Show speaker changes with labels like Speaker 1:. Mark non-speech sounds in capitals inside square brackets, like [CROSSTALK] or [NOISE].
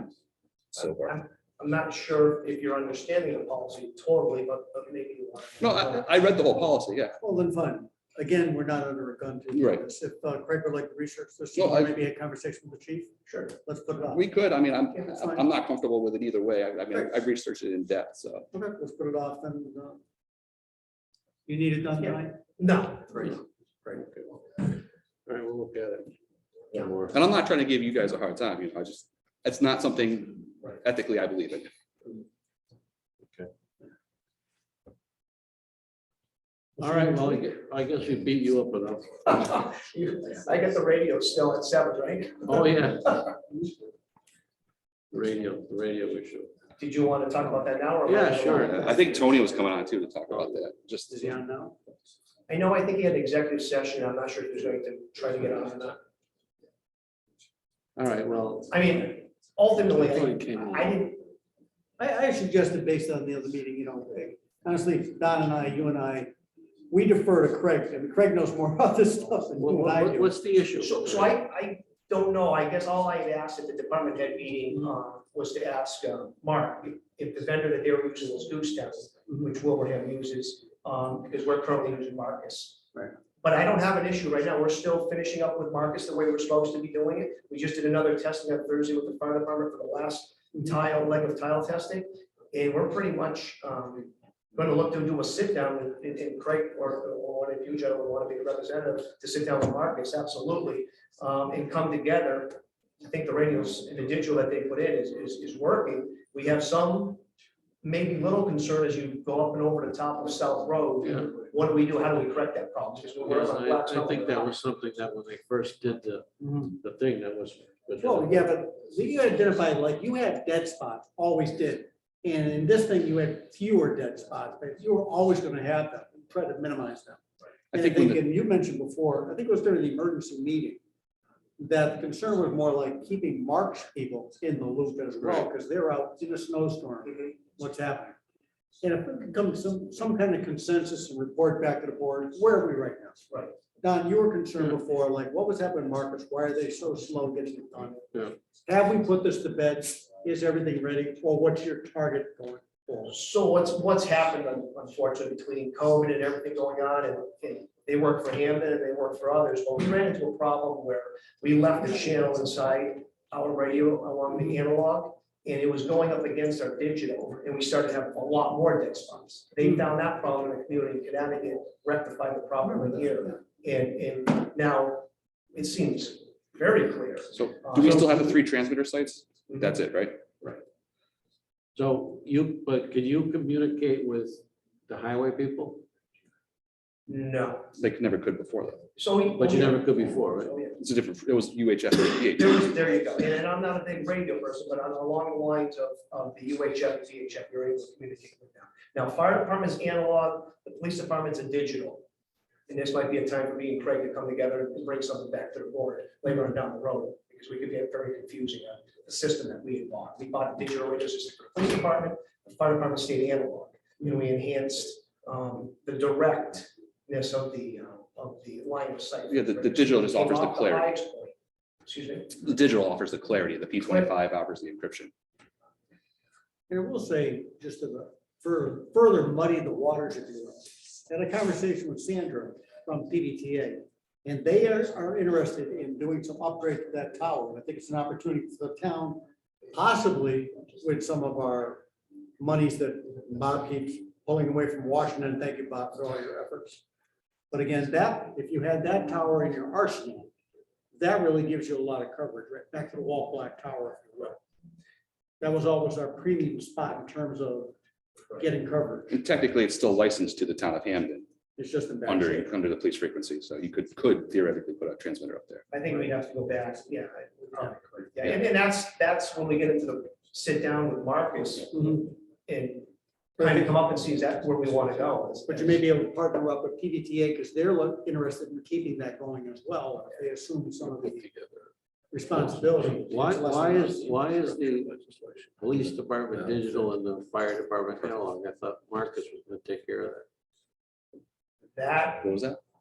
Speaker 1: So far.
Speaker 2: I'm not sure if you're understanding the policy totally, but, but maybe you are.
Speaker 1: No, I, I read the whole policy, yeah.
Speaker 3: Well, then fine. Again, we're not under a gun to do
Speaker 1: Right.
Speaker 3: this. If uh, Craig would like to research this, or
Speaker 1: No, I-
Speaker 3: maybe a conversation with the chief,
Speaker 2: Sure.
Speaker 3: let's put it on.
Speaker 1: We could, I mean, I'm,
Speaker 3: Yeah, that's
Speaker 1: I'm-
Speaker 3: fine.
Speaker 1: I'm not comfortable with it either way. I, I mean, I- I researched it in depth, so.
Speaker 3: Okay, let's put it off and. uh, You need it done
Speaker 2: Yeah.
Speaker 3: tonight?
Speaker 2: No. [LAUGHS]
Speaker 3: Great.
Speaker 4: All right, we'll look at it.
Speaker 2: Yeah.
Speaker 4: Or-
Speaker 1: And I'm not trying to give you guys a hard time, you know, I just, it's not something
Speaker 2: Right.
Speaker 1: ethically I believe in.
Speaker 4: All right, well, I gue- I guess we beat you up enough.
Speaker 2: I get the radio still at seven, right?
Speaker 4: Oh, yeah. Radio, the radio issue.
Speaker 2: Did you want to talk about that now? or-
Speaker 4: Yeah, sure.
Speaker 1: I think Tony was coming on too to talk about that, just.
Speaker 3: Is he on now?
Speaker 2: I know, I think he had an executive session. I'm not sure if he was going to try to get on or not.
Speaker 4: All right, well.
Speaker 2: I mean, ultimately, I
Speaker 4: Tony
Speaker 2: think-
Speaker 4: came
Speaker 2: I
Speaker 4: on.
Speaker 2: didn't,
Speaker 3: I, I suggested based on the other meeting, you know, honestly, Don and I, you and I, we defer to Craig. I mean, Craig knows more [LAUGHS] about this stuff than
Speaker 4: What-
Speaker 3: you and I
Speaker 4: what-
Speaker 3: do.
Speaker 4: What's the issue?
Speaker 2: so, so I, I don't know. I guess all I had asked at the department head meeting uh, was to ask uh, Mark if- if the vendor that they were using was Goose Town, which Wilbraham uses, um, because we're currently using Marcus.
Speaker 3: Right.
Speaker 2: But I don't have an issue right now. We're still finishing up with Marcus the way we're supposed to be doing it. We just did another testing on Thursday with the fire department for the last tile, leg of tile testing. And we're pretty much um, going to look to do a sit down with- and and Craig or or one of you gentlemen want to be a representative to sit down with Marcus, absolutely. um, And come together. I think the radios and the digital that they put in is, is, is working. We have some maybe little concern as you go up and over the top of South Road.
Speaker 4: Yeah,
Speaker 2: What do we do? How do we correct that problem? Because we're
Speaker 4: yes,
Speaker 2: on
Speaker 4: I,
Speaker 2: Black
Speaker 4: I think
Speaker 2: Mountain.
Speaker 4: that was something that when they first did the,
Speaker 3: Mhm.
Speaker 4: the thing that was. was-
Speaker 3: Well, yeah, but you identified, like, you had dead spots, always did. And in this thing, you had fewer dead spots, but you were always gonna have them, try to minimize them.
Speaker 1: I
Speaker 3: And
Speaker 1: think when the-
Speaker 3: and you mentioned before, I think it was during the emergency meeting, that the concern was more like keeping Mark's people in the loop as well, because they're out in a snowstorm,
Speaker 1: Mm-hmm.
Speaker 2: Mhm.
Speaker 3: what's happening. And if we could come to some, some kind of consensus and report back to the board, where are we right now?
Speaker 2: Right.
Speaker 3: Don, you were concerned before, like, what was happening, Marcus? Why are they so slow getting it done?
Speaker 4: Yeah.
Speaker 3: Have we put this to bed? Is everything ready? Or what's your target going forward?
Speaker 2: So what's, what's happened un- unfortunately between COVID and everything going on and, and they work for Hampton and they work for others, but we ran into a problem where we left the channel inside our radio along the analog and it was going up against our digital and we started to have a lot more dead spots. They
Speaker 4: Hmm.
Speaker 2: found that problem in the community in Connecticut, rectified the problem right here. And, and now it seems very clear.
Speaker 1: So do we still have the three transmitter sites? That's it, right?
Speaker 4: So you, but can you communicate with the highway people?
Speaker 2: No,
Speaker 1: They could- never could before that.
Speaker 2: so. we-
Speaker 4: But you never could before, right?
Speaker 2: Oh, yeah.
Speaker 1: It's a different, it was UHF. VHF.
Speaker 2: There was, there you go, and and I'm not a big radio person, but I'm along the lines of, of the UHF, and VHF, you're able to communicate with them. Now, fire department's analog, the police department's a digital. And this might be a time for me and Craig to come together and bring something back to the board later on down the road, because we could get very confusing on the system that we had bought. We bought a digital radio system for the police department, the fire department stayed analog, you know, we enhanced, um, the directness of the, uh, of the line of sight.
Speaker 1: Yeah, the, the digital just offers the
Speaker 2: Came off
Speaker 1: clarity.
Speaker 2: highest point. Excuse me?
Speaker 1: The digital offers the clarity. The P twenty-five offers the encryption.
Speaker 3: And I will say, just to further, further muddy the waters, if you will, had a conversation with Sandra from PDTA. And they are, are interested in doing some upgrade to that tower. And I think it's an opportunity for the town, possibly with some of our monies that Bob keeps pulling away from Washington. Thank you, Bob, for all your efforts. But again, that, if you had that tower in your arsenal, that really gives you a lot of coverage, right back to the wall black tower, if you will. That was always our premium spot in terms of getting coverage.
Speaker 1: And technically, it's still licensed to the town of Hamden
Speaker 3: It's just embarrassing.
Speaker 1: under, under the police frequency. So you could, could theoretically put a transmitter up there.
Speaker 2: I think we'd have to go back, yeah. I- we
Speaker 3: Oh.
Speaker 2: probably could. Yeah, and then that's, that's when we get into the sit down with Marcus
Speaker 3: Mhm.
Speaker 2: and kind of come up and see is that where we want to go. is-
Speaker 3: But you may be able to partner up with PDTA because they're lo- interested in keeping that going as well. They assume some of the responsibility.
Speaker 4: Why, why is, why is the police department digital and the fire department analog? I thought Marcus was gonna take care of that.
Speaker 2: That,
Speaker 1: What was that?